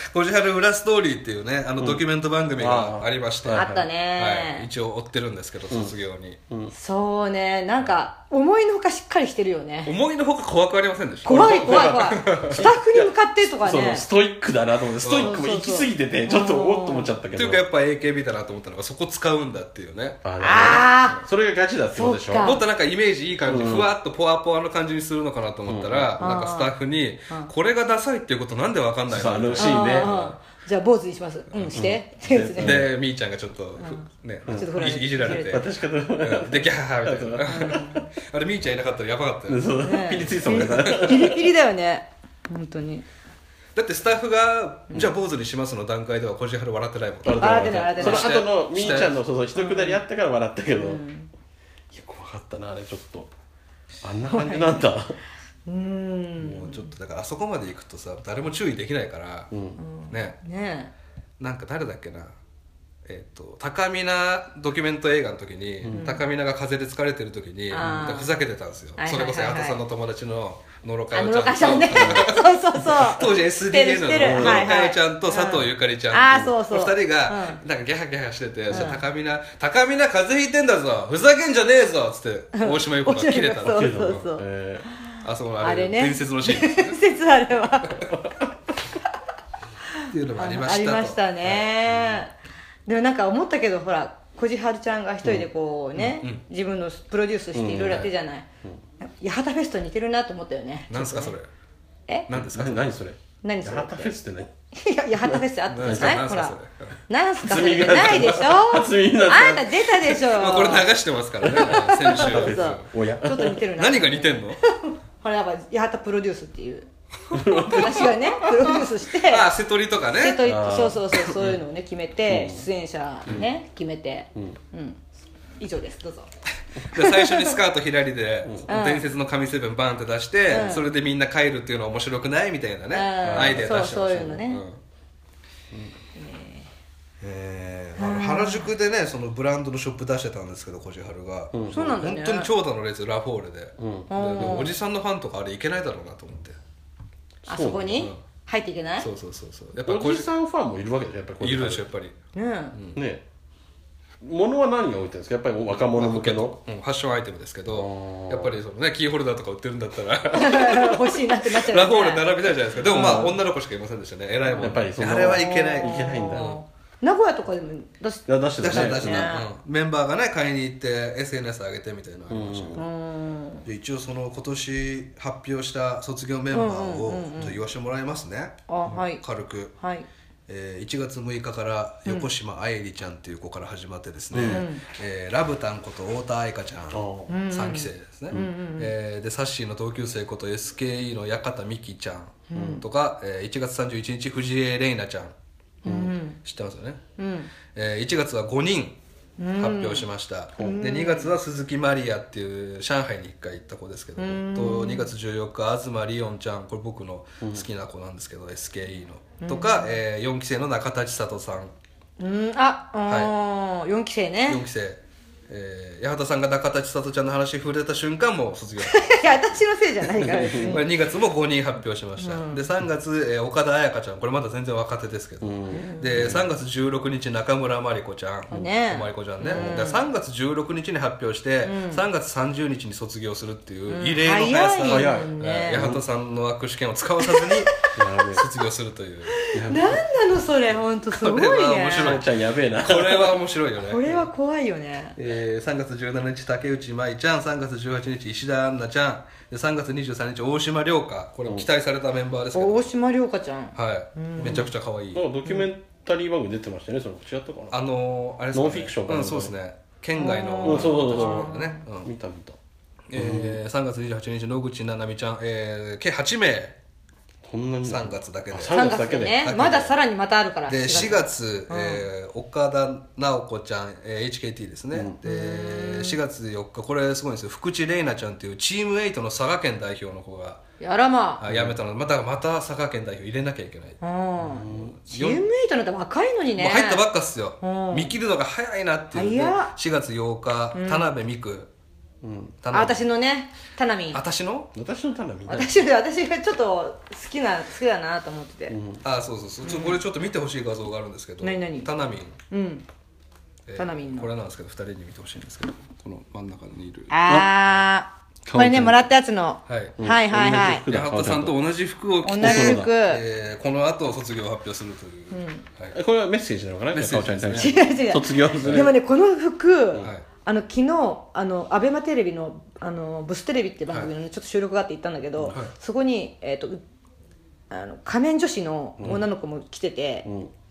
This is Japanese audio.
小路春裏ストーリーっていうねあのドキュメント番組あがあありまして、はいあはったい、ね、一応追ってるんですけど卒業に、そうねなんか思いのほかしっかりしてるよね思いのほか怖くありませんでした怖い怖い怖いスタッフに向かってとかそねうストイックだなと思ってストイックも行き過ぎててちょっとおっと思っちゃったけっていどうかやっぱ AKB だなと思ったのがそこ使うんだっていうねあああそれがガチだってことでしそょっかもっとなんかイメージいい感じ、ふわっとポワポワの感じにするのかなと思ったら、なんかスタッフに、これがダサいっていうことなんでわかんないそうあののあシーンねじゃあ坊主にしますうんしてってやつねでみーちゃんがちょっとふ、ねちょっと振られいてじいじられて、私からうんでギャーみたいなあれみーちゃんいなかったらやばかったよそうねピリついてた もんねピリピリだよね本当にだってスタッフが「じゃあ坊主にします」の段階では小路春笑ってないもん笑ってない笑ってそなのい後のみーちゃんのそうそう一くだりあったから笑ったけど、いや怖かったなあれちょっとあんな感じなんだうーんもうちょっとだからあそこまで行くとさ誰も注意できないから、ねねなんか誰だっけなえっと高見なドキュメント映画の時に、高見なが風邪で疲れてる時にあーふざけてたんですよ、はいはいそはいれはこいそ矢田さんの友達の野呂えあかのろよちゃんとかちゃんねそうそうそう 当時知ってる SDN 知のっ野てる呂はいかはよいちゃんと佐藤ゆかりちゃんあーっていそうそうお二人がうなんかギャハギャハしてて、そしたら高見な「高見な風邪ひいてんだぞふざけんじゃねえぞ」っつって大島優子が切れたのそ切うれたそうのそうえあそこのああれれね伝説のシーンです伝説あれはっていうのもありまあしりたとましたね、でもなんか思ったけどほらこじはるちゃんが一人でこうね、自分のプロデュースしていろいろやってじゃない、八幡フェスト似てるなと思ったよねなんすかそれえなんですかー、な何それ何それラタフェスって何いや八幡フェスあったじゃない何ほすからなんすか初それ耳じゃだったないでしょ初耳だったあなた出たでしょまあこれ流してますからね 先そうそ週うおやちょっと似てるな何が似 てんのほらやっぱ八幡プロデュースっていう私がねプロデュースしてああ瀬戸りとか瀬ね戸ありーそうそうそうそういうのをね決めて出演者ね、決めてうん、以上ですどうぞで最初にスカート左で伝説の神セブンバンって出して、うんそれでみんな帰るっていうのは面白くないみたいなね、うんアイデア出してましたそうそういうのねんえーまあ、原宿でねそのブランドのショップ出してたんですけどこじはるが、うんそうなんだね本当に長蛇の列ラフォールで,で、うんでもおじさんのファンとかあれいけないだろうなと思ってあそこそうにだね入っていけないそうそうそうそうやっぱおこじじさんファンもいるわけでしょやっぱりいるでしょやっぱり、うんね物は何が置いてるんですかやっぱり若者向けのうん、ファッションアイテムですけどあーやっぱりそのねキーホルダーとか売ってるんだったら欲しいなってなっちゃうラフォール並びたいじゃないですかでもまあ女の子しかいませんでしたね偉いもんやっぱりそのあれはいけないいけないんだあー名古屋とかでもだしいや出して出したたね出した、ねうんメンバーがね買いに行って SNS 上げてみたいなのありましたけど、うんで一応その今年発表した卒業メンバーをちょっと言わせてもらいますね、あはい軽く、はいえー1月6日から横島愛理ちゃんっていう子から始まってですね、えーラブタンこと太田愛花ちゃんう3期生ですね、えーでサッシーの同級生こと SKE の館美希ちゃんとか、えー1月31日藤江玲奈ちゃん、知ってますよね、えー1月は5人発表しました、で2月は鈴木マリアっていう上海に1回行った子ですけど、と2月14日東リオンちゃんこれ僕の好きな子なんですけど、SKE のとか、え4期生の中田千里さんうんああ4期生ね4期生、えー八幡さんが中田千里ちゃんの話触れた瞬間もう卒業 いや私のせいじゃない から別にまあ2月も5人発表しました、で3月、えー岡田彩香ちゃんこれまだ全然若手ですけど、で3月16日中村真理子ちゃん、ね真理子ちゃんね、だから3月16日に発表して、3月30日に卒業するっていう異例の速さ、早いよねえー八幡さんの握手券を使わ さずに卒業するという何なのそれ本当すごいねこれは面白んちゃんやべえなこれは面白いよねこれは怖いよねえー3月17日竹内舞ちゃん3月18日石田杏奈ちゃんで3月23日大島涼香これも期待されたメンバーですけど、大島涼香ちゃんはい、めちゃくちゃ可愛い、なんかドキュメンタリー番組出てましたよねその違ったかなあのーあれですノンフィクションかうなんそうですね県外のうんそうそうそう方ね、うん見た見たえー3月28日野口ななみちゃん、えー計8名こんなに3月だけで、あ3 3月月だけででねまださらにまたあるからで4 4月、えー岡田直子ちゃん、えー HKT ですね、で4月4日これすごいんですよ福地玲奈ちゃんっていうチーム8の佐賀県代表の子がやらまあ辞めたのでまたまた佐賀県代表入れなきゃいけない、うんチームメイトなんて若いのにねもう入ったばっかっすよ、うん見切るのが早いなっていう早っ4月8日、田辺美久、田あ辺私のねタナミン私の私の棚見たい私私がちょっと好きな好きだなと思っててあそうそうそう、ちょこれちょっと見てほしい画像があるんですけど何何田辺、うんえー田辺のこれなんですけど2人に見てほしいんですけどこの真ん中にいるあーこれねもらったやつのはいはいはいはい同じ服だ八幡さんと同じ服を着同てじそう服違えーこの後卒業を発表するという、はいえこれはメッセージなのかなメッセージかおちゃんに対うして 違う卒業するでもねこの服はいあの昨日あのアベマテレビのあのブステレビって番組のね、ちょっと収録があって行ったんだけど、はいそこにえっ、とうあの仮面女子の女の子も来てて、